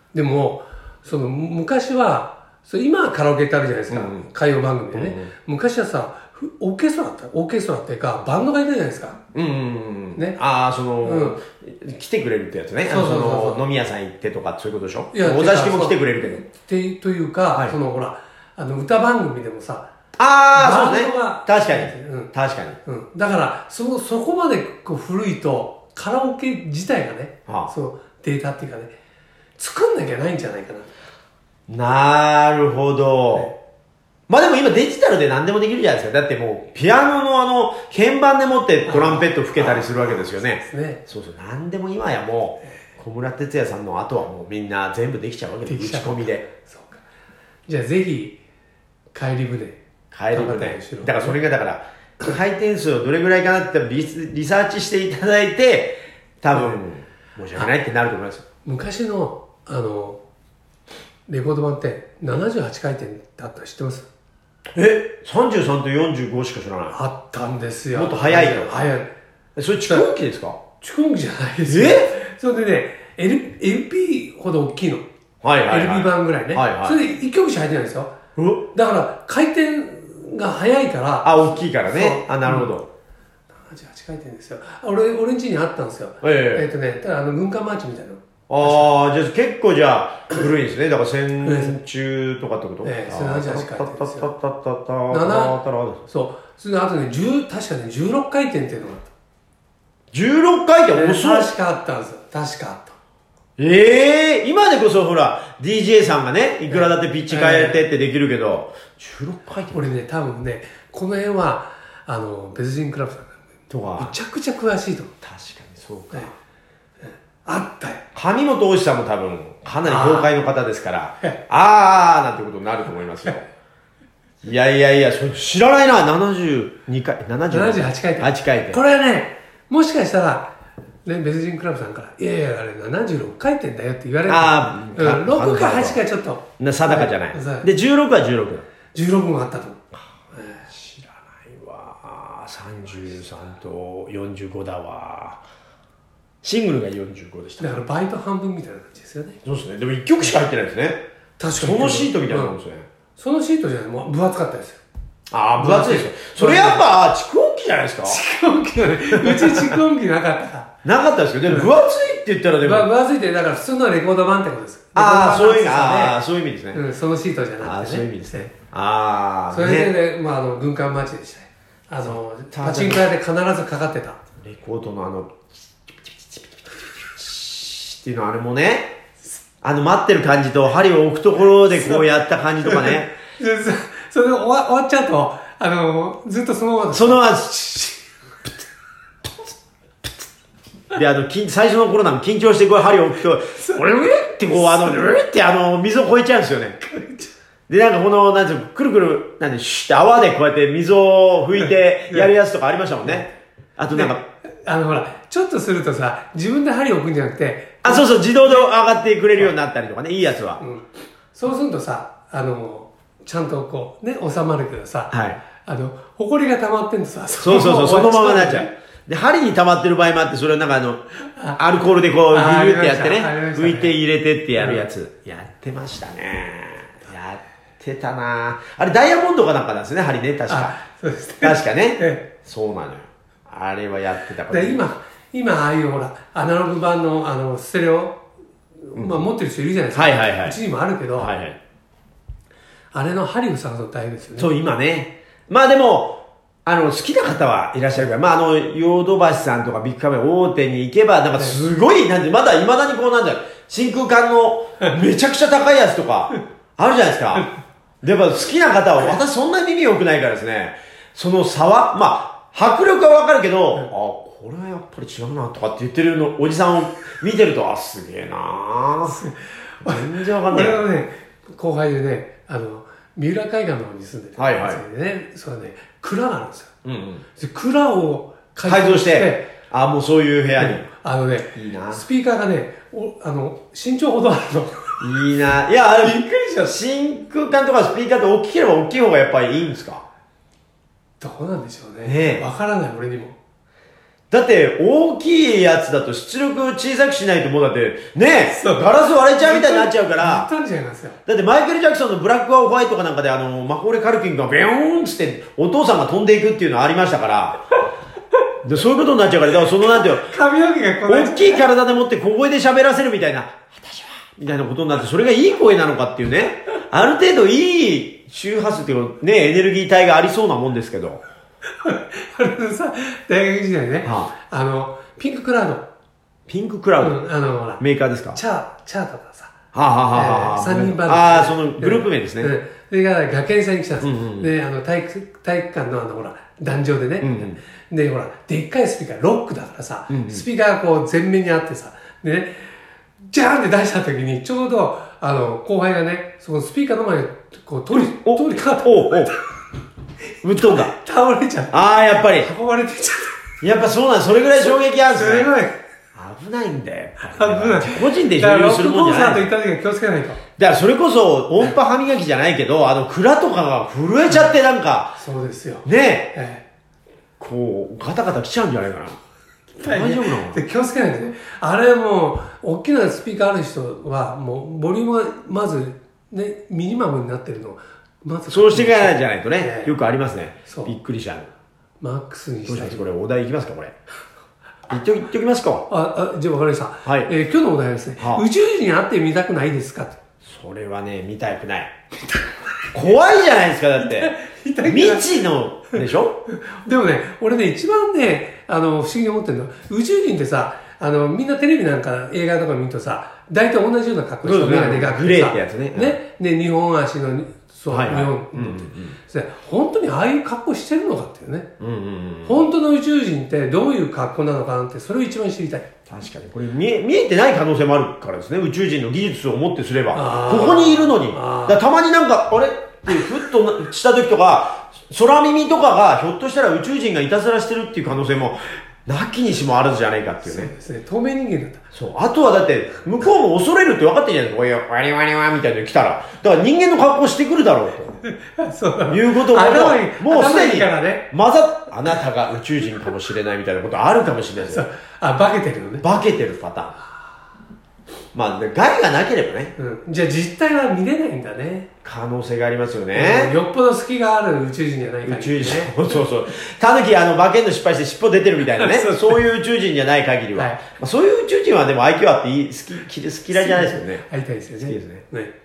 でも、その、む昔は、そう今はカラオケってあるじゃないですか。うんうん歌謡番組でね、うんう昔はさ、ふオーケストラだった、オーケストラっていうか、バンドがいたじゃないですか。うんうんうんねああ、その、来てくれるってやつね。そうそうそうそうあのの飲み屋さん行ってとか、そういうことでしょいやお座敷てかも来てくれるけどそ。うて、というか、いそのほら、あの、歌番組でもさ、ああ、そうバンねドが。確かに。うん確かに。うん。だから、そ、そこまでこう古いと、カラオケ自体がね、はあそのデータっていうかね、作んなきゃないんじゃないかな。なるほど。まあでも今デジタルで何でもできるじゃないですか。だってもう、ピアノのあの、鍵盤でもってトランペット吹けたりするわけですよね。そうですねそうそう、何でも今やもう、小村哲也さんの後はもうみんな全部できちゃうわけで。ですきち打ゃうち込みで。そうか。じゃあぜひ、帰り船。帰る田畑ね義郎。だからそれがだから、回転数をどれぐらいかなってリスリサーチしていただいて、多分、申し訳ないってなると思いますよ。昔のあのレコード版って78回転だったの知ってますえ ?33 と45しか知らなあったんですよもっと早いよ早いい。それ、蓄音機ですか蓄音機じゃないですよえそれでね L LP ほど大きいの、はいはい、はい。 LP 版ぐらいね、はいはいそれで1曲しか入ってないんですようだから回転が早いからあ、大きいからね。そうあ、なるほど。 78回転ですよあ俺俺ん家にあったんですよええっ、とねただあの軍艦マーチみたいなのああ、じゃあ結構じゃあ、古いんですね。だから戦中とかってことええあーそれ78回転ですよたたたたたた七たらそうそれであとね10確かね16回転っていうのがあった16回え転ー遅い。確かあったんですよ確かあったええ今でこそほら、DJ さんがね、いくらだってピッチ変えてってできるけど、16回転俺ね多分ねこの辺はあの別人クラブさんとがむか、ちゃくちゃ詳しいと思う確かにそうか。あったよ神本大志さんも多分、かなり業界の方ですから、あーなんてことになると思います よ。いやいやいや、それ知らないな、72回、78 78回転8回転。これはねもしかしたら、ね、別人クラブさんから「いやいやあれ76回転だよ」って言われるあーうん、か6かか8かちょっとな定かじゃない。はいで、16は16だ。 16もあったと思う知らないわ33と45だわシングルが45でしただからバイト半分みたいな感じですよねそうですねでも1曲しか入ってないですね確かにそのシートみたいなもんうんですね、そのシートじゃないもう分厚かったですよああ分厚いですよそれやっぱ蓄音機じゃないですか蓄音機がねうち蓄音機なかったからなかったですけどでも分厚いって言 ったらでまもあ、分厚いってだから普通のレコード版ってことですああそういう意味レコードあ版あそういう意味ですね、なんですよねうん、そのシートじゃなくて、ね、ああそういう意味ですねああそれでねね、まあ、あの軍艦マーチでしたねあのパチンコ屋で必ずかかってたレコードのあのっていうのあれもねあの待ってる感じと針を置くところでこうやった感じとかねでそそれで終わ終わっちゃうとあのずっとそのままそのままで、あの、緊最初の頃なんか緊張してこう針を置くと、俺うえってこう、あの、うえってあの、溝を越えちゃうんですよね。で、なんかこの、なんていうのくるくる、なんで、シュって泡でこうやって溝を拭いてやるやつとかありましたもんね。あとなんか、あのほらちょっとするとさ自分で針を置くんじゃなくてあ、そうそう、自動で上がってくれるようになったりとかね、いいやつは。そうするとさあのちゃんとこうね収まるけどさ、はいあの埃が溜まってんのさそうそうそう、そのままになっちゃうう。で、針に溜まってる場合もあって、それをなんかあの、アルコールでこう、あーぐるってやってねありまし、たありま拭したいて入れてってやるやつ。やってましたね。やってたなあれ、ダイヤモンドかなんかなんですね、針ね、確か。あそうですね確かねえ。そうなのよ。あれはやってたから。で今今ああいうほらアナログ版のあのステレオ、まあ、持ってる人いるじゃないですか、はいはいはいうちにもあるけど、はいはい。あれの針を探すの大変ですよねそう、今ね。まあでも、あの、好きな方はいらっしゃるから、まああの、ヨードバシさんとかビッグカメラ大手に行けば、なんかすごい、なんて、まだ未だにこうなんだろう、真空管のめちゃくちゃ高いやつとか、あるじゃないです か。で、やっぱ好きな方は、私そんなに耳良くないからですね、その差は、まあ、迫力はわかるけど、あ、これはやっぱり違うなとかって言ってるの、おじさんを見てると、あ、すげえな ぁ。全然わかんない俺。のね後輩でねあの三浦海岸の方に住んでて、はいはいそれでねそうね蔵があるんですようんうん。で蔵を改造して、あ、もうそういう部屋に。あのねいいなスピーカーがねおあの身長ほどあるの いいな。いや、あれ、びっくりした真空管とかスピーカーって大きければ大きい方がやっぱりいいんですかどうなんでしょうねねえわからない俺にもだって、大きいやつだと出力小さくしないともうだって、ねえ、そうガラス割れちゃうみたいになっちゃうか言っら、たんじゃいますよだってマイケル・ジャクソンのブラック・アオ・ホワイトかなんかで、あの、マコーレ・カルキンがビヨーンっつって、お父さんが飛んでいくっていうのはありましたから、でそういうことになっちゃうから、だからそのなんていうの、髪の毛がこんな大きい体でもって小声で喋らせるみたいな、私は、みたいなことになって、それがいい声なのかっていうね。ある程度いい周波数っていうかね、エネルギー体がありそうなもんですけど。あのさ、大学時代ね、はあの、ピンククラウピンククラウド、ド、うん、あの、ほら、メーカーですかはチャー、チャーとかさ、あ、はあはあはあ、えー三人バンド。ああ、そのグループ名ですね。うん。それが学園祭に来たんですよ、で、あの、体育、体育館のあの、ほら、壇上でね、で、ほら、でっかいスピーカー、ロックだからさ、スピーカーがこう、前面にあってさ、でね、ジャーンって出した時に、ちょうど、あの、後輩がね、そのスピーカーの前に、こう、通り、お通りかかっおうおう。ぶっ飛んだ。て、倒れちゃって、ああ、やっぱり。運ばれてっちゃっやっぱそうなんそれぐらい衝撃あるんて、ですすね。ごい。あ危ないんだよ。危ない個人でだから所有すロッるクもんコンじサゃなートい。行った時は気をつけないと。だからそれこそ音波歯磨きじゃないけど、あの蔵とかが震えちゃってなんか、そうですよ。ねえ、えこう、ガタガタ来ちゃうんじゃないかな。え大丈夫なので気をつけないとね。あれもう、大きなスピーカーある人は、もう、ボリュームがまず、ね、ミニマムになってるのをまず、そうしていかないじゃないとねえ、えよくありますねそ。うびっくりしちゃう。マックスにどうししたまいす。これ、お題いきますか、これ。言っておき言っておきますか。あ、あ、じゃあ分かりました。はいえー今日のお題はですね、はあ宇宙人に会ってみたくないですかと。それはね、見たく ない。怖いじゃないですか、だって。見たくない未知の、でしょでもね、俺ね、一番ね、あの、不思議に思ってるのは、宇宙人ってさ、あの、みんなテレビなんか映画とか見るとさ、大体同じような格好してそうでメすガねネがグレーってやつねね。ね、日本足の、そう、はいはい日本、うんうんうんそれ本当にああいう格好してるのかっていうね。うんうんうん。本当の宇宙人ってどういう格好なのかなんて、それを一番知りたい。確かに、これ見え、見えてない可能性もあるからですね、宇宙人の技術をもってすればあ。ーここにいるのに。だあーからたまになんか、あれってふっとなした時とか、空耳とかが、ひょっとしたら宇宙人がいたずらしてるっていう可能性も、なきにしもあるじゃないかっていうそうね。ですね。透明人間だった。そう。あとはだって、向こうも恐れるって分かってんじゃないですか。おいおい、ワニワニワニみたいなの来たら。だから人間の格好してくるだろう そうと。いうことも頭いい、もうすで頭いいに、からね。混ざっ、あなたが宇宙人かもしれないみたいなことあるかもしれないですよそうあ、化けてるのね。化けてるパターン。まあ、で害がなければね、うん。じゃあ実態は見れないんだね。可能性がありますよね。よっぽど隙がある宇宙人じゃないか宇宙人、そうそうそう。タヌキ、あの、馬券の失敗して尻尾出てるみたいなね。そそうういう宇宙人じゃない限りは。はいまあ、そういう宇宙人はでも愛嬌あっていい、好き、き好き嫌いじゃないですよね。会いたいですよね好きですねね